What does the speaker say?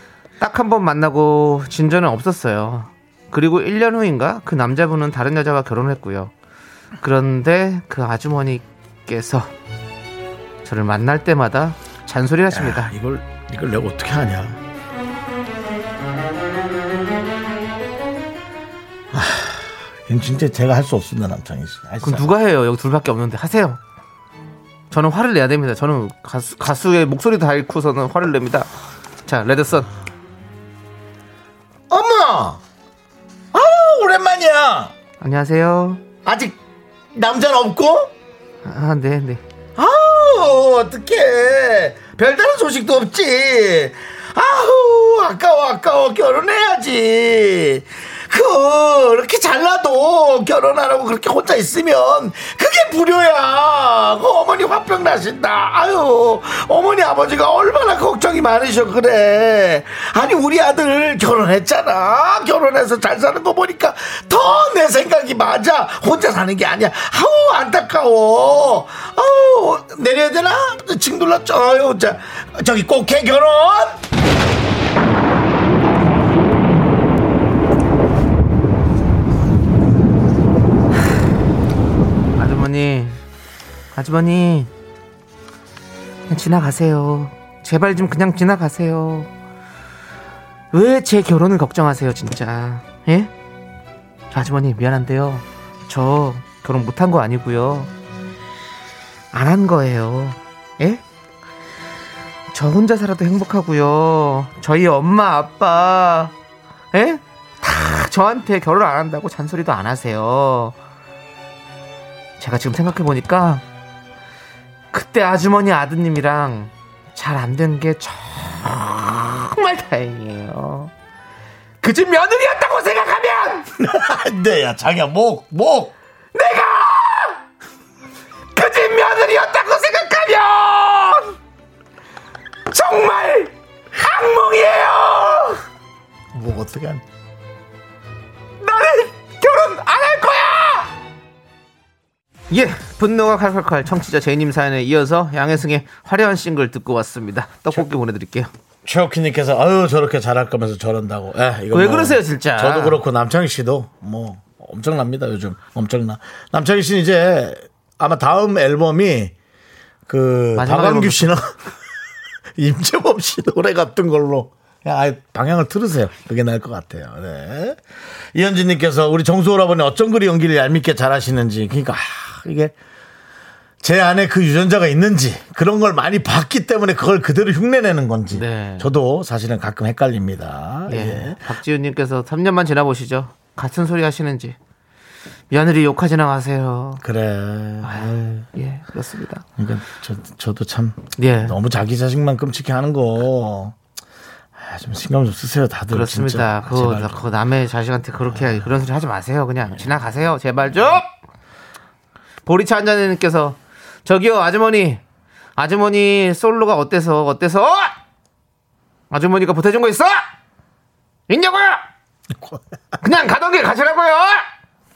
딱 한 번 만나고 진전은 없었어요. 그리고 1년 후인가 그 남자분은 다른 여자와 결혼했고요. 그런데 그 아주머니께서 저를 만날 때마다 잔소리를 하십니다. 아, 이걸 이걸 내가 어떻게 하냐 아, 이건 진짜 제가 할 수 없습니다, 남창희 씨. 아, 그럼 진짜. 누가 해요? 여기 둘밖에 없는데 하세요. 저는 화를 내야 됩니다. 저는 가수, 가수의 목소리 다 잃고서는 화를 냅니다. 자, 레드썬. 어머! 아우, 오랜만이야! 안녕하세요. 아직 남자는 없고? 아, 네, 네. 아우, 어떡해. 별다른 소식도 없지. 아우, 아까워, 아까워. 결혼해야지. 그렇게 잘나도 결혼하라고 그렇게 혼자 있으면 그게 불효야. 그 어머니 화병 나신다. 아유, 어머니 아버지가 얼마나 걱정이 많으셔 그래. 아니 우리 아들 결혼했잖아. 결혼해서 잘 사는 거 보니까 더 내 생각이 맞아. 혼자 사는 게 아니야. 아우 안타까워. 아우 내려야 되나? 층 눌렀죠. 아유, 자, 저기 꼭해 결혼. 아주머니, 아주머니, 그냥 지나가세요. 제발 좀 그냥 지나가세요. 왜 제 결혼을 걱정하세요, 진짜? 예? 아주머니 미안한데요. 저 결혼 못한 거 아니고요. 안 한 거예요. 예? 저 혼자 살아도 행복하고요. 저희 엄마 아빠, 예? 다 저한테 결혼 안 한다고 잔소리도 안 하세요. 제가 지금 생각해보니까 그때 아주머니 아드님이랑 잘 안 된 게 정말 다행이에요. 그 집 며느리였다고 생각하면 안돼 네, 야 자기야 목 목. 내가 그 집 며느리였다고 생각하면 정말 악몽이에요. 목 어떻게 안? 나는 결혼 안 할 거야! 예, 분노가 칼칼칼 청취자 제이님 사연에 이어서 양혜승의 화려한 싱글 듣고 왔습니다. 떡볶이 보내드릴게요. 최옥희님께서 아유 저렇게 잘할 거면서 저런다고. 에, 이거 뭐 왜 그러세요, 진짜? 저도 그렇고 남창희 씨도 뭐 엄청납니다 요즘 엄청나. 남창희 씨는 이제 아마 다음 앨범이 그 마지막 박완규 앨범부터. 씨나 임재범 씨 노래 같은 걸로 그냥 아예 방향을 틀으세요. 그게 나을 것 같아요. 네. 이현진님께서 우리 정수호라버니 어쩜 그리 연기를 얄밉게 잘하시는지 그러니까 아, 이게 제 안에 그 유전자가 있는지 그런 걸 많이 봤기 때문에 그걸 그대로 흉내내는 건지 네. 저도 사실은 가끔 헷갈립니다. 예, 예. 박지훈님께서 3년만 지나보시죠. 같은 소리 하시는지. 며느리 욕하지나 마세요. 그래. 아유, 예, 그렇습니다. 그러니까 저, 저도 참 예. 너무 자기 자식만 끔찍해 하는 거. 아, 좀 신경 좀 쓰세요, 다들. 그렇습니다. 진짜. 그거, 제발. 그거 남의 자식한테 그렇게 그런 소리 하지 마세요. 그냥 지나가세요. 제발 좀. 보리차 한잔님께서 저기요 아주머니 아주머니 솔로가 어때서 어때서 아주머니가 보태준 거 있어? 있냐고요? 그냥 가던 길 가시라고요.